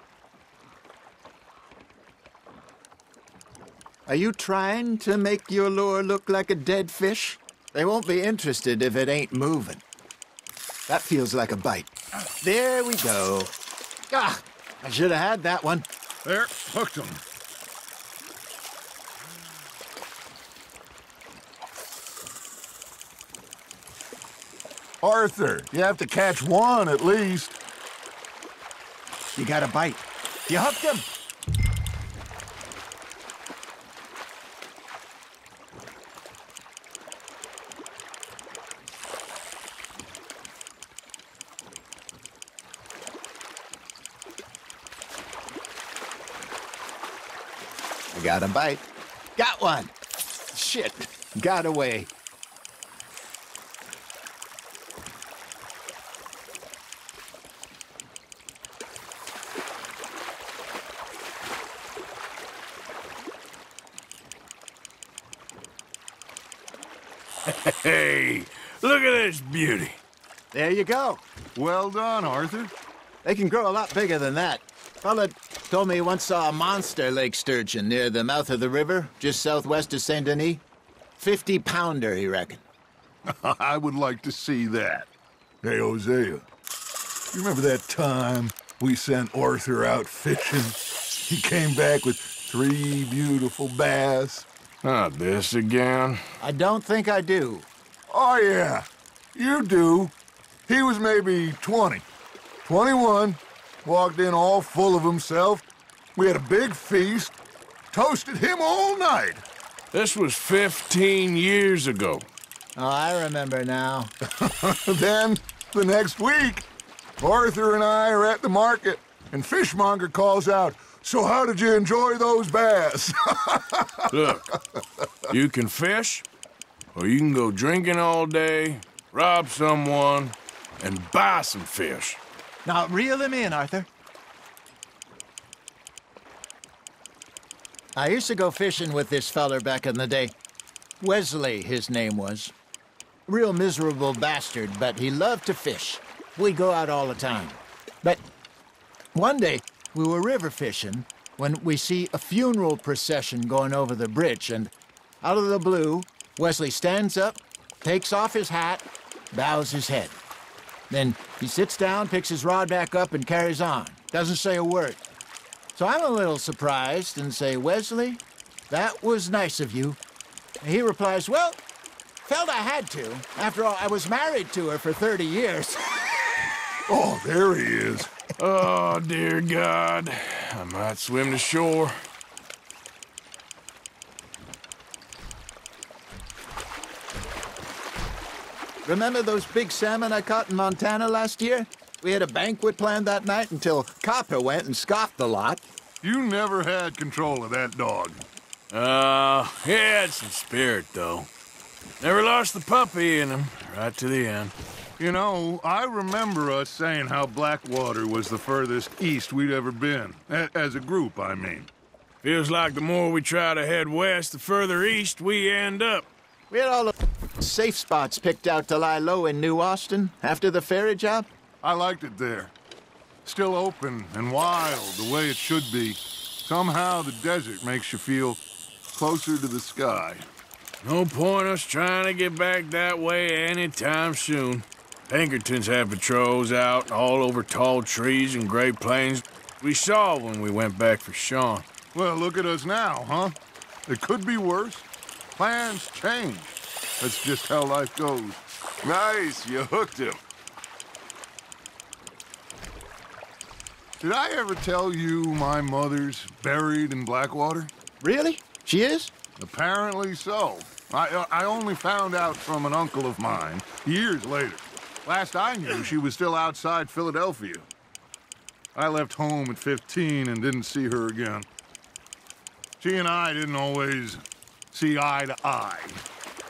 Are you trying to make your lure look like a dead fish? They won't be interested if it ain't moving. That feels like a bite. There we go. Ah, I should have had that one. There, hooked him. Arthur, you have to catch one at least. You got a bite. You hooked him. I got a bite. Got one. Shit. Got away. Hey, look at this beauty. There you go. Well done, Arthur. They can grow a lot bigger than that. Fella told me he once saw a monster lake sturgeon near the mouth of the river, just southwest of Saint Denis. Fifty pounder, he reckoned. I would like to see that. Hey, Hosea, you remember that time we sent Arthur out fishing? He came back with three beautiful bass. Not this again. I don't think I do. Oh, yeah. You do. He was maybe 20. 21. Walked in all full of himself. We had a big feast. Toasted him all night. This was 15 years ago. Oh, I remember now. then, the next week, Arthur and I are at the market, and Fishmonger calls out, So how did you enjoy those bass? Look, you can fish, or you can go drinking all day, rob someone, and buy some fish. Now, reel him in, Arthur. I used to go fishing with this feller back in the day. Wesley, his name was. Real miserable bastard, but he loved to fish. We'd go out all the time. But one day, we were river fishing when we see a funeral procession going over the bridge, and out of the blue, Wesley stands up, takes off his hat, bows his head. Then he sits down, picks his rod back up, and carries on. Doesn't say a word. So I'm a little surprised and say, Wesley, that was nice of you. And he replies, Well, felt I had to. After all, I was married to her for 30 years. oh, there he is. Oh, dear God. I might swim to shore. Remember those big salmon I caught in Montana last year? We had a banquet planned that night until Copper went and scoffed the lot. You never had control of that dog. Uh, he had some spirit, though. Never lost the puppy in him, right to the end. You know, I remember us saying how Blackwater was the furthest east we'd ever been. A as a group, I mean. Feels like the more we try to head west, the further east we end up. We had all the safe spots picked out to lie low in New Austin after the ferry job. I liked it there. Still open and wild, the way it should be. Somehow the desert makes you feel closer to the sky. No point us trying to get back that way anytime soon. Pinkertons have patrols out all over tall trees and Great Plains. We saw when we went back for Sean. Well, look at us now, huh? It could be worse. Plans change. That's just how life goes. Nice, you hooked him. Did I ever tell you my mother's buried in Blackwater? Really? She is? Apparently so. I, uh, I only found out from an uncle of mine years later. Last I knew, she was still outside Philadelphia. I left home at 15 and didn't see her again. She and I didn't always see eye to eye.